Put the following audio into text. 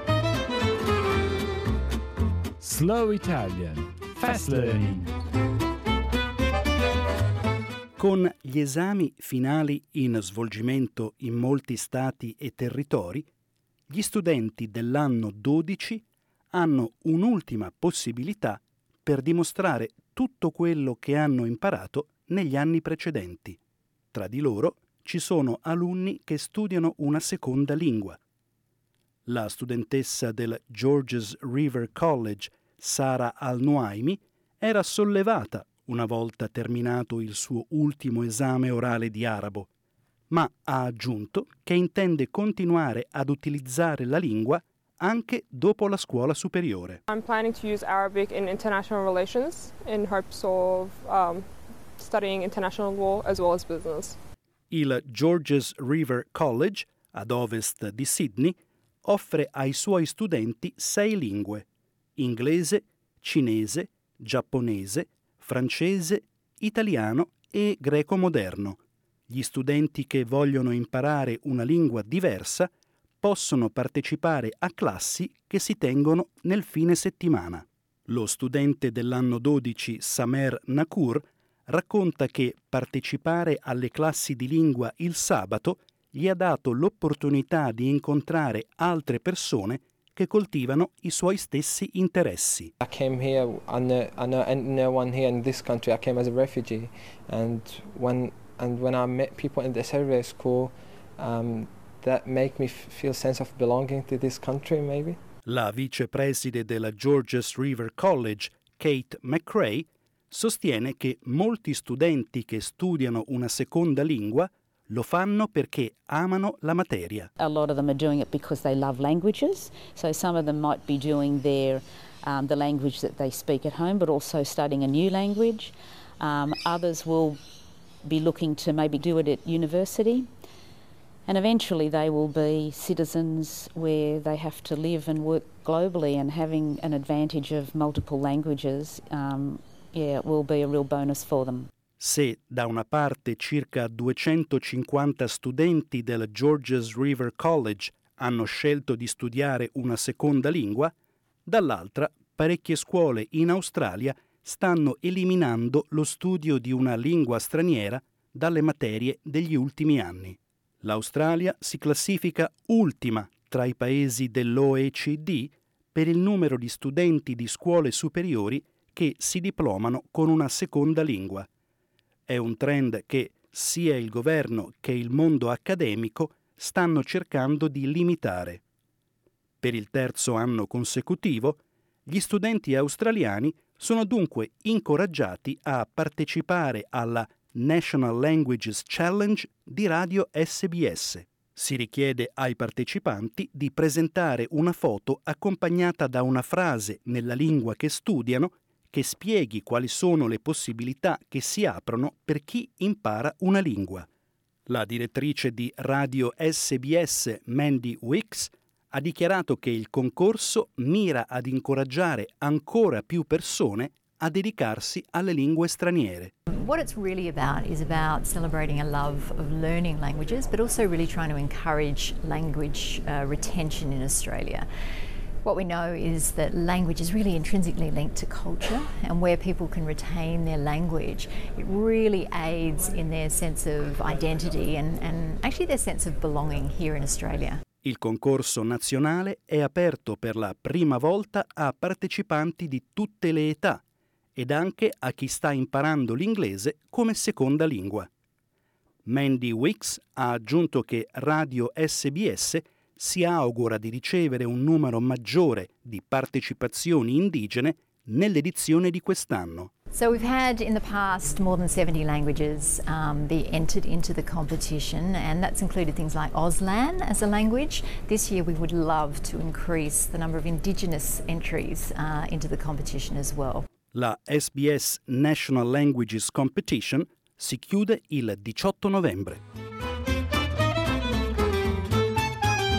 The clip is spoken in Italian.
Slow Italian Fast Learning. Con gli esami finali in svolgimento in molti stati e territori, gli studenti dell'anno 12 hanno un'ultima possibilità per dimostrare tutto quello che hanno imparato negli anni precedenti. Tra di loro ci sono alunni che studiano una seconda lingua. La studentessa del Georges River College, Sara Al-Nuaimi, era sollevata una volta terminato il suo ultimo esame orale di arabo, ma ha aggiunto che intende continuare ad utilizzare la lingua anche dopo la scuola superiore. I'm planning to use Arabic in international relations in hopes of um, studying international law as well as business. Il Georges River College, ad ovest di Sydney, offre ai suoi studenti sei lingue: inglese, cinese, giapponese, francese, italiano e greco moderno. Gli studenti che vogliono imparare una lingua diversa possono partecipare a classi che si tengono nel fine settimana. Lo studente dell'anno 12 Samer Nakur racconta che partecipare alle classi di lingua il sabato gli ha dato l'opportunità di incontrare altre persone che coltivano i suoi stessi interessi. I came here, I know, I know, one here in this country, I came as a refugee and when, and when I met people in the survey school um, that make me feel sense of belonging to this country maybe. La vicepreside della Georges River College, Kate McRae, sostiene che molti studenti che studiano una seconda lingua lo fanno perché amano la materia. A lot of them are doing it because they love languages. So some of them might be doing their um, the language that they speak at home, but also studying a new language. Um, others will be looking to maybe do it at university. And eventually they will be citizens where they have to live and work globally and having an advantage of multiple languages um, yeah, will be a real bonus for them. Se da una parte circa 250 studenti del Georges River College hanno scelto di studiare una seconda lingua, dall'altra parecchie scuole in Australia stanno eliminando lo studio di una lingua straniera dalle materie degli ultimi anni. L'Australia si classifica ultima tra i paesi dell'OECD per il numero di studenti di scuole superiori che si diplomano con una seconda lingua. È un trend che sia il governo che il mondo accademico stanno cercando di limitare. Per il terzo anno consecutivo, gli studenti australiani sono dunque incoraggiati a partecipare alla National Languages Challenge di Radio SBS. Si richiede ai partecipanti di presentare una foto accompagnata da una frase nella lingua che studiano che spieghi quali sono le possibilità che si aprono per chi impara una lingua. La direttrice di Radio SBS Mandy Wicks ha dichiarato che il concorso mira ad incoraggiare ancora più persone a dedicarsi alle lingue straniere. What it's really about is about celebrating a love of learning languages, but also really trying to encourage language uh, retention in Australia. What we know is that language is really intrinsically linked to culture, and where people can retain their language, it really aids in their sense of identity and, and actually their sense of belonging here in Australia. Il concorso nazionale è aperto per la prima volta a partecipanti di tutte le età ed anche a chi sta imparando l'inglese come seconda lingua. Mandy Wicks ha aggiunto che Radio SBS si augura di ricevere un numero maggiore di partecipazioni indigene nell'edizione di quest'anno. So we've had in the past more than 70 languages um, be entered into the competition and that's included things like Auslan as a language. This year we would love to increase the number of indigenous entries uh, into the competition as well. La SBS National Languages Competition si chiude il 18 novembre.